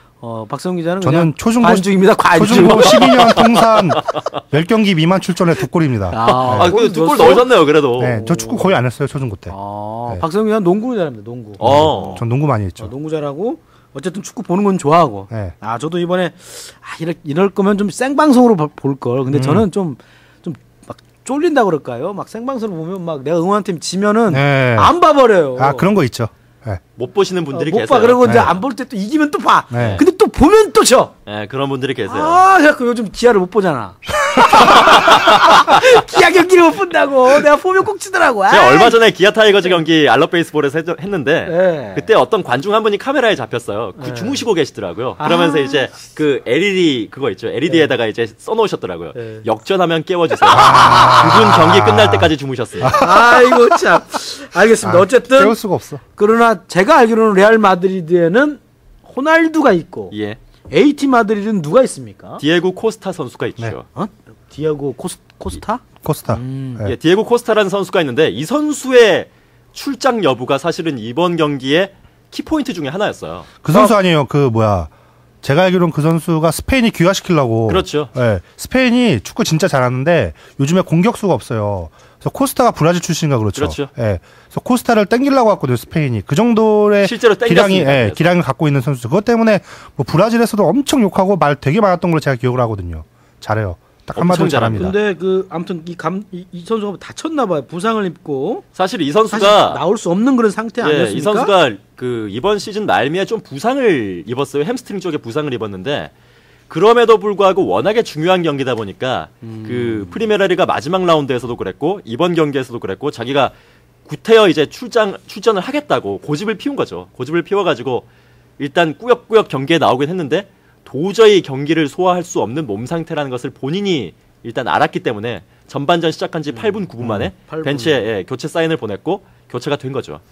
어, 박성 기자는 저는 초중고 관중입니다. 관중. 초중고 12년 통산 10경기 미만 출전에 두 골입니다. 아, 아, 골 그두골 넣었어요? 넣으셨네요, 그래도. 네, 저 축구 거의 안 했어요, 초중고 때. 아, 네. 박성 기자는 농구 잘합니다. 농구. 어. 전 농구 많이 어, 했죠. 농구 잘하고 어쨌든 축구 보는 건 좋아하고. 네. 아 저도 이번에 아 이럴, 이럴 거면 좀 생방송으로 볼 걸. 근데 음. 저는 좀 좀 막 쫄린다 그럴까요? 막 생방송을 보면 막 내가 응원한 팀 지면은 네. 안 봐버려요. 아, 그런 거 있죠. 네. 못 보시는 분들이 어, 못 계세요. 봐. 그러고 이제 네. 안볼 때 또 이기면 또 봐. 네. 근데 또 보면 또 져. 네, 그런 분들이 계세요. 아, 그래갖고 요즘 기아를 못 보잖아. 기아 경기를 못 본다고. 내가 보면 꼭 치더라고. 제가 아이. 얼마 전에 기아 타이거즈 경기 알럽 베이스볼에서 했- 했는데 네. 그때 어떤 관중 한 분이 카메라에 잡혔어요. 그 네. 주무시고 계시더라고요. 그러면서 아. 이제 그 LED 그거 있죠. LED에다가 이제 써놓으셨더라고요. 네. 역전하면 깨워주세요. 그분 경기 끝날 때까지 주무셨어요. 아이고 참. 알겠습니다. 어쨌든 깨울 수가 없어. 그러나 제가 알기로는 레알 마드리드에는 호날두가 있고 예. AT 마드리드는 누가 있습니까? 디에고 코스타 선수가 있죠. 네. 어? 디아고 코스, 코스타? 코스타. 음. 네. 예, 디에고 코스타라는 선수가 있는데 이 선수의 출장 여부가 사실은 이번 경기의 키포인트 중에 하나였어요. 그 선수 아니에요. 그 뭐야. 제가 알기로는 그 선수가 스페인이 귀화시키려고. 그렇죠. 예. 스페인이 축구 진짜 잘하는데 요즘에 공격수가 없어요. 그래서 코스타가 브라질 출신인가 그렇죠. 그렇죠. 예. 그래서 코스타를 땡기려고 왔거든요, 스페인이. 그 정도의 실제로 기량이 땡겼습니다. 예, 기량을 갖고 있는 선수. 그것 때문에 뭐 브라질에서도 엄청 욕하고 말 되게 많았던 걸로 제가 기억을 하거든요. 잘해요. 딱 한마디로 엄청 잘합니다. 근데 그 아무튼 이감이 선수가 다쳤나 봐요. 부상을 입고 사실 이 사실 선수가 나올 수 없는 그런 상태 예, 아니었습니까? 이 선수가 그 이번 시즌 말미에 좀 부상을 입었어요. 햄스트링 쪽에 부상을 입었는데 그럼에도 불구하고 워낙에 중요한 경기다 보니까 음. 그 프리메라리가 마지막 라운드에서도 그랬고 이번 경기에서도 그랬고 자기가 구태여 이제 출장 출전을 하겠다고 고집을 피운 거죠. 고집을 피워 가지고 일단 꾸역꾸역 경기에 나오긴 했는데 도저히 경기를 소화할 수 없는 몸 상태라는 것을 본인이 일단 알았기 때문에 전반전 시작한 지 8분 9분 만에 팔 분. 벤치에 예, 교체 사인을 보냈고 교체가 된 거죠.